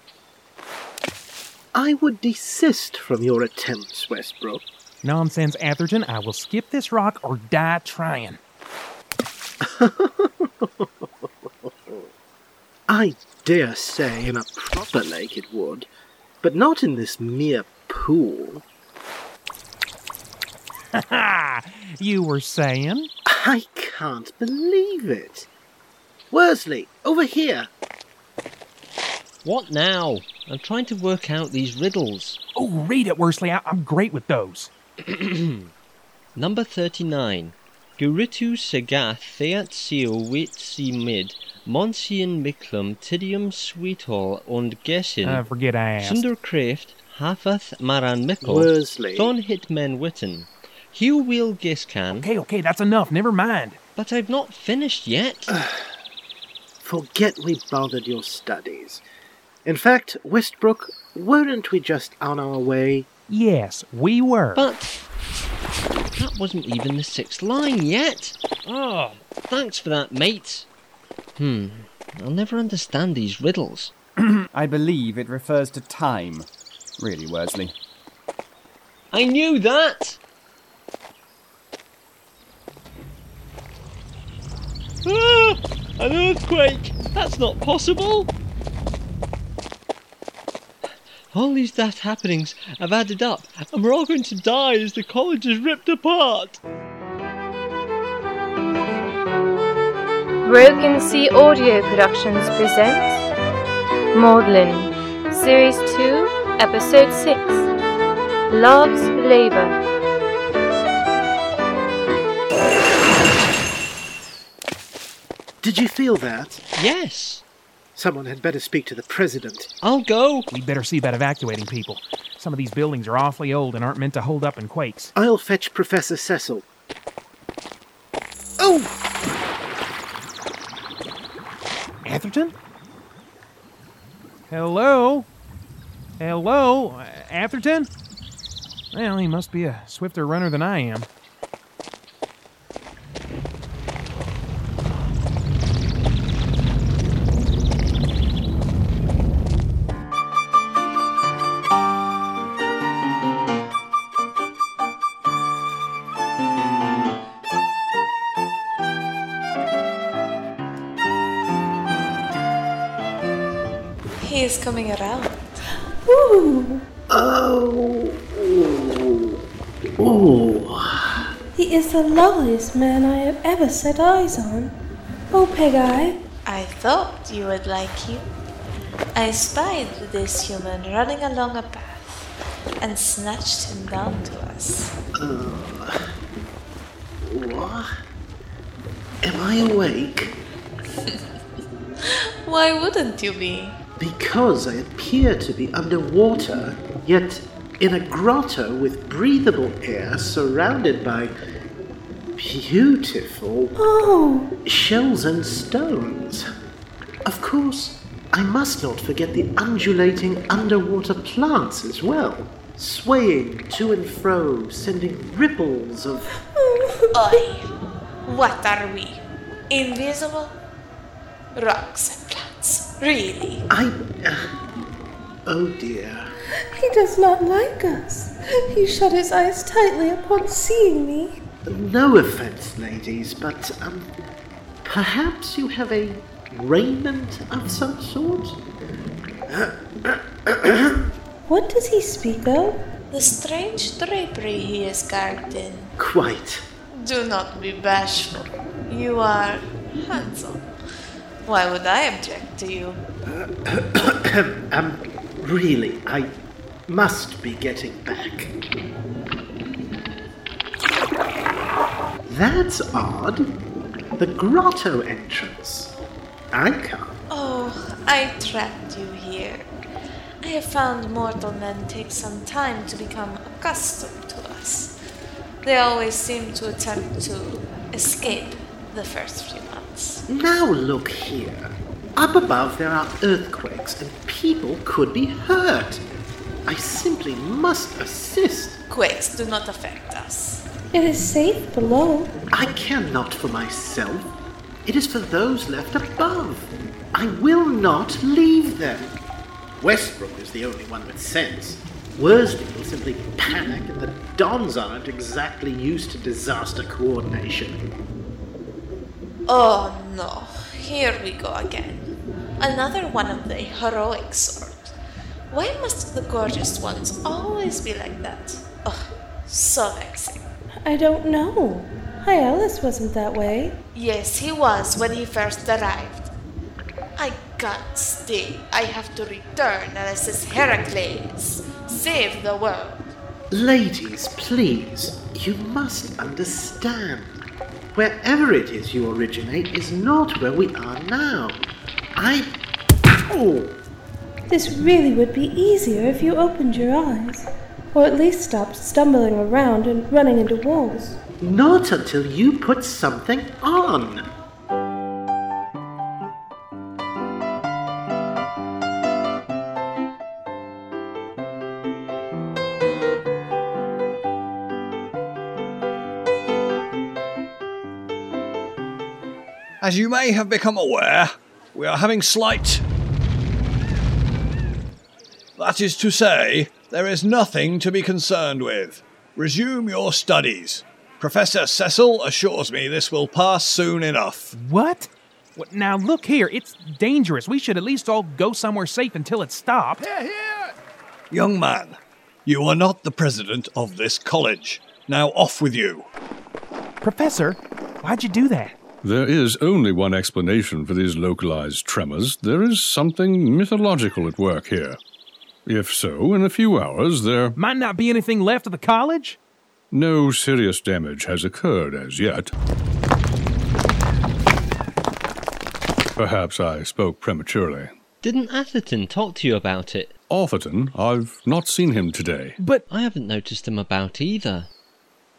I would desist from your attempts, Westbrook. Nonsense, Atherton. I will skip this rock or die trying. I dare say in a proper lake it would, but not in this mere pool. Ha ha! You were saying? I can't believe it. Worsley, over here. What now? I'm trying to work out these riddles. Oh, read it, Worsley. I- I'm great with those. Number 39. Guritu sagath theat seal wit si mid, monsien miclum tidium sweetol und gessin, I forget I asked. sunderkraft hafath maran mickle, Worsley. don hitmen witten. Hew will giscan, Okay, okay, that's enough. Never mind. but I've not finished yet. Forget we bothered your studies. In fact, Westbrook, weren't we just on our way? Yes, we were. But that wasn't even the sixth line yet. Oh, thanks for that, mate. Hmm, I'll never understand these riddles. I believe it refers to time. Really, Worsley. I knew that. Ah, an earthquake! That's not possible. All these daft happenings have added up, and we're all going to die as the college is ripped apart. Broken Sea Audio Productions presents Maudlin, Series 2, Episode 6 Love's Labor. Did you feel that? Yes, Someone had better speak to the president. I'll go. We'd better see about evacuating people. Some of these buildings are awfully old and aren't meant to hold up in quakes. I'll fetch Professor Cecil. Oh! Atherton? Hello? Hello? Uh, Atherton? Well, he must be a swifter runner than I am. He is coming around. Oh! Oh! He is the loveliest man I have ever set eyes on. Oh, Peg Eye, I thought you would like him. I spied this human running along a path and snatched him down to us. What? Am I awake? Why wouldn't you be? Because I appear to be underwater, yet in a grotto with breathable air surrounded by beautiful shells and stones. Of course, I must not forget the undulating underwater plants as well, swaying to and fro, sending ripples of. Oi! What are we? Invisible? Rocks and plants. Really? I. oh dear. he does not like us. He shut his eyes tightly upon seeing me. No offense, ladies, but um, perhaps you have a raiment of some sort? What does he speak of? The strange drapery he is garbed in. Quite. Do not be bashful. You are handsome. Why would I object to you? um, really, I must be getting back. That's odd. The grotto entrance. I can't. Oh, I trapped you here. I have found mortal men take some time to become accustomed to us. They always seem to attempt to escape the first few months. Now look here. Up above there are earthquakes and people could be hurt. I simply must assist. Quakes do not affect us. It is safe below. I care not for myself. It is for those left above. I will not leave them. Westbrook is the only one with sense. Worsdale simply panic, and the Dons aren't exactly used to disaster coordination. Oh no, here we go again. Another one of the heroic sort. Why must the gorgeous ones always be like that? Ugh, so vexing. I don't know. Hyalis wasn't that way. Yes, he was when he first arrived. I can't stay. I have to return and assist Heracles. Save the world. Ladies, please, you must understand. Wherever it is you originate is not where we are now. I. Ow! This really would be easier if you opened your eyes, or at least stopped stumbling around and running into walls. Not until you put something on. As you may have become aware, we are having slight. That is to say, there is nothing to be concerned with. Resume your studies. Professor Cecil assures me this will pass soon enough. What? what? Now look here, it's dangerous. We should at least all go somewhere safe until it's stopped. Young man, you are not the president of this college. Now off with you. Professor, why'd you do that? There is only one explanation for these localized tremors. There is something mythological at work here. If so, in a few hours there Might not be anything left of the college? no serious damage has occurred as yet. Perhaps I spoke prematurely. Didn't Atherton talk to you about it? Arthurton, I've not seen him today. But I haven't noticed him about either.